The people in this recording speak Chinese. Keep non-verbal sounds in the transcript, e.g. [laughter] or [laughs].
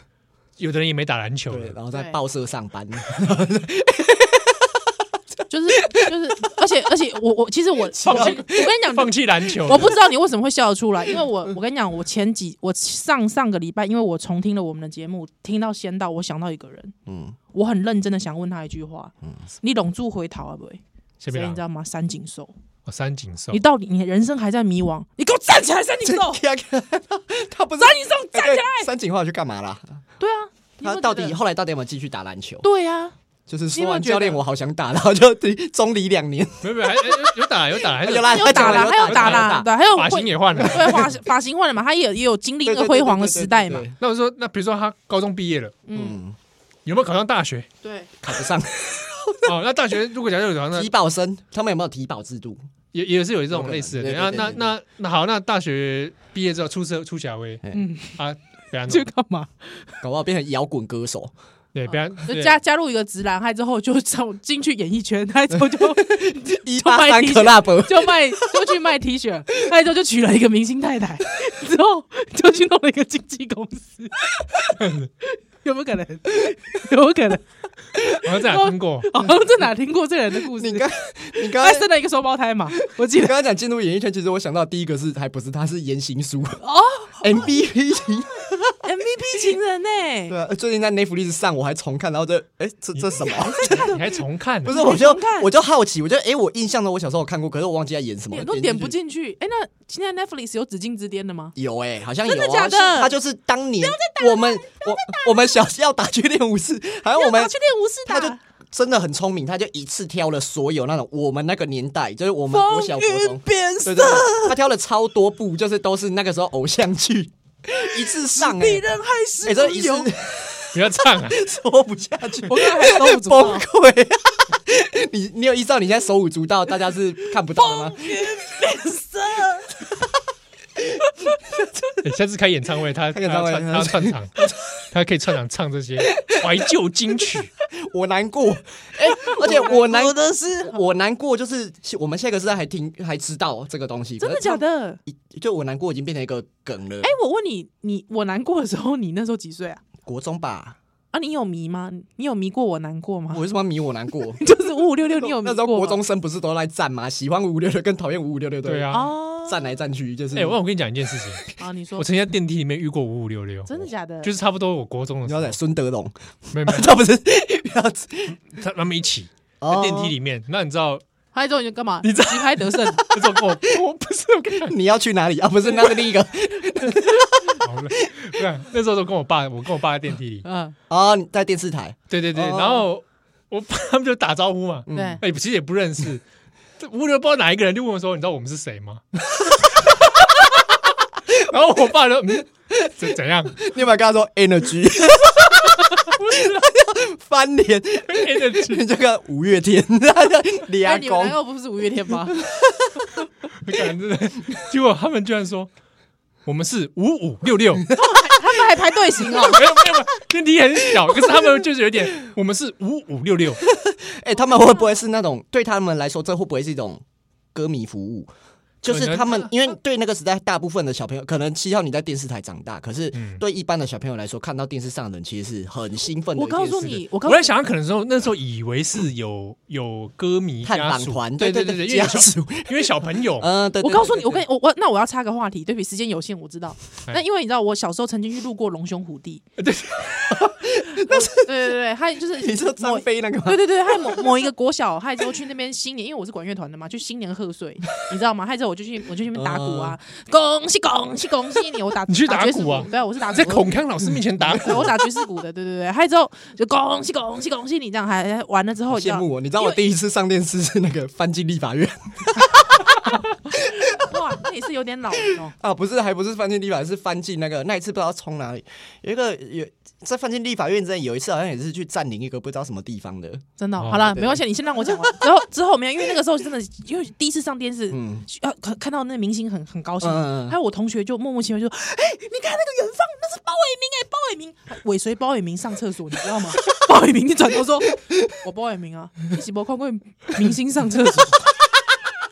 有的人也没打篮球对，了。然后在对报社上班，而且我我其实 [laughs] 我我我跟你讲，放弃篮球，我不知道你为什么会笑得出来，因为我我跟你讲，我前几我上上个礼拜，因为我重听了我们的节目，听到先到，我想到一个人，嗯我很认真的想问他一句话，你拢住回头啊不会？下谁面你知啊道吗？三井寿，我哦三井寿你，到底你人生还在迷惘，你给我站起来，三井寿，三 [laughs] 他不是井寿站起 [laughs] 哎来对，三井话去干嘛啦？对啊，你有没他有到觉底得后来到底有没有继续打篮球？对啊，就是你说有没有完觉得教练我好想打，然后就停中离两年，没有 [laughs] 没有，还哎有有打有打，还是有啦有打啦，还有打有打有啦打，对，还有发型会也换了。 [laughs] 对发发型换了嘛，他也也有经历那个对辉煌的时代嘛，，对对对对对对那我说，那比如说他高中毕业了，嗯，有没有考上大 [laughs] 学？对，考不上哦，那大学如果假设有考 [laughs] 上，提保生，他们有没有提保制度？也也是有这有可种能类似的。对对啊，对对那对那那好，那大学毕业之后出社出社会嗯，啊，北安这干嘛？搞不好变成摇滚歌手，对北 [laughs] 安就对加加入一个直男，害之后就走进去演艺圈，害之后就一 [laughs] 就八卖三踢 [laughs] club，就卖就去卖 T 恤，害之后就娶了一个明星太 [laughs] 太，之后就去弄了一个经纪公司， [laughs] 有没有可能？有没有可能？好像在哪听 [laughs] 过，好像在哪听过这个人的故事你？刚你刚他才生了一个双胞胎嘛，我记你得刚刚讲进入演艺圈，其实我想到第一个是还不是他是言行书哦，MVP 型 MVP 情人呢、对啊，最近在 Netflix 上我还重看，然后这哎这这什么？ [laughs] 你还重看？不是，我就重看我就好奇，我就哎我印象中我小时候有看过，可是我忘记在演什么，点都点不进去。哎、那现在 Netflix 有《紫禁之巅》的吗？有哎、好像有、啊，真的假的是他就是当年我们我我们小时候要打去练武士，好像我要们拿去练武士他就打。真的很聪明，他就一次挑了所有那种我们那个年代，就是我们国风小国云中，变对色，对对，他挑了超多部，就是都是那个时候偶像剧，一次上哎、必欸，任害哎、世这功一有。 [laughs] 次不要唱啊！ [laughs] 说不下去，我刚才还 [laughs] 手舞足蹈崩溃。你你有依照你现在手舞足蹈，大家是看不到的吗？欸下次开演唱会，他开他演要串他唱会要串场， [laughs] 他可以串场唱这些怀旧金曲。我难过， [laughs] 哎、而且我难我的是我难过，就是我们下一个时代还听还知道这个东西，真的假？的？就我难过已经变成一个梗了。哎、我问你，你我难过的时候，你那时候几岁啊？国中吧，啊，你有迷吗？你有迷过我难过吗我？为什么要迷我难过？ [laughs] 就是五五六六，你有迷那时过候吗？国中生不是都来站吗？喜欢五五六六跟讨厌五五六六，对，啊，哦，站来站去就是。哎、我我跟你讲一件事情，啊，你说我曾经在电梯里面遇过五五六六，真的假的？就是差不多我国中的你时要候在，孙德龙， [laughs] 没有没有，他不是不要在他他们一起哦在电梯里面。那你知道 [laughs] 还有之后你就干嘛？你举牌得 [laughs] 胜，那时候跟我哦我不是我跟你你要去哪里啊？不是，那是另一个好了， [laughs] 不然那时候都跟我爸，我跟我爸在电梯里，嗯，哦，你在电视台对对对，哦然后我爸他们就打招呼嘛，嗯对，哎、其实也不认识， [laughs] 这无聊不知道哪一个人就问我说：“你知道我们是谁吗？” [laughs] 然后我爸就嗯，怎怎样 [laughs] 你有没有跟他说 energy？翻脸，哎？energy 你这个五月天， [laughs] 哎，俩你们公难，道不是五月天吗？感觉真的，结果他们居然说我们是五五六六， [laughs] 没有他们还排队形 [laughs] 哦。没有没有，电梯很小，可是他们就是有点我们是五五六六，哎、他们会不会是那种对他们来说，这会不会是一种歌迷服务？就是他可们能，因为对那个时代大部分的小朋友，可能七号你在电视台长大，可是嗯对一般的小朋友来说，看到电视上的人其实是很兴奋的。我告诉，你，我告我诉在你，想，可能时候那时候以为是有有歌迷探家访属团，对对对对，因为家有小属，因为小朋友，嗯，对。我对告诉你，对我跟我我那我要插个话题，对比时间有限，我知道。哎那因为你知道，我小时候曾经去路过龙兄虎弟， [laughs] 对 [laughs] 对对对，他 [laughs] 就是 [laughs] 你说张某飞那个吗？ [laughs] 对对对，还有某某一个国小，还之后去那边新年，因为我是管乐团的嘛，去新年贺岁，你知道吗？还之后我就去，我就去那边打鼓啊， [laughs] 恭喜恭喜恭喜你！我打嗯你去打打爵士鼓啊对啊，我是打你在鼓。孔康老师面前打鼓 [laughs] 对，，我打爵士鼓的，对对对，还之后就恭喜恭喜恭喜你这样，还还完了之后，好你知羡道慕我，你知道我第一次上电视是那个翻进立法院哇，那也是有点老人哦，啊，不是，还不是翻进立法院，是翻进那个那一次不知道冲哪里，有一个有在翻进立法院之前，有一次好像也是去占领一个不知道什么地 [laughs] 方的，真的哦、哦好了，对没关系，你先让我讲完。之 [laughs] 后之后没有，因为那个时候真的，因为第一次上电视，嗯啊，看看到那个明星很很高兴，嗯嗯嗯还有我同学就默默其妙就说：“哎、你看那个远方，那是包伟明哎、包伟明尾随包伟明上厕所，你知道吗？” [laughs] 包伟明就转头说：“我包伟明啊，你是没看过明星上厕所？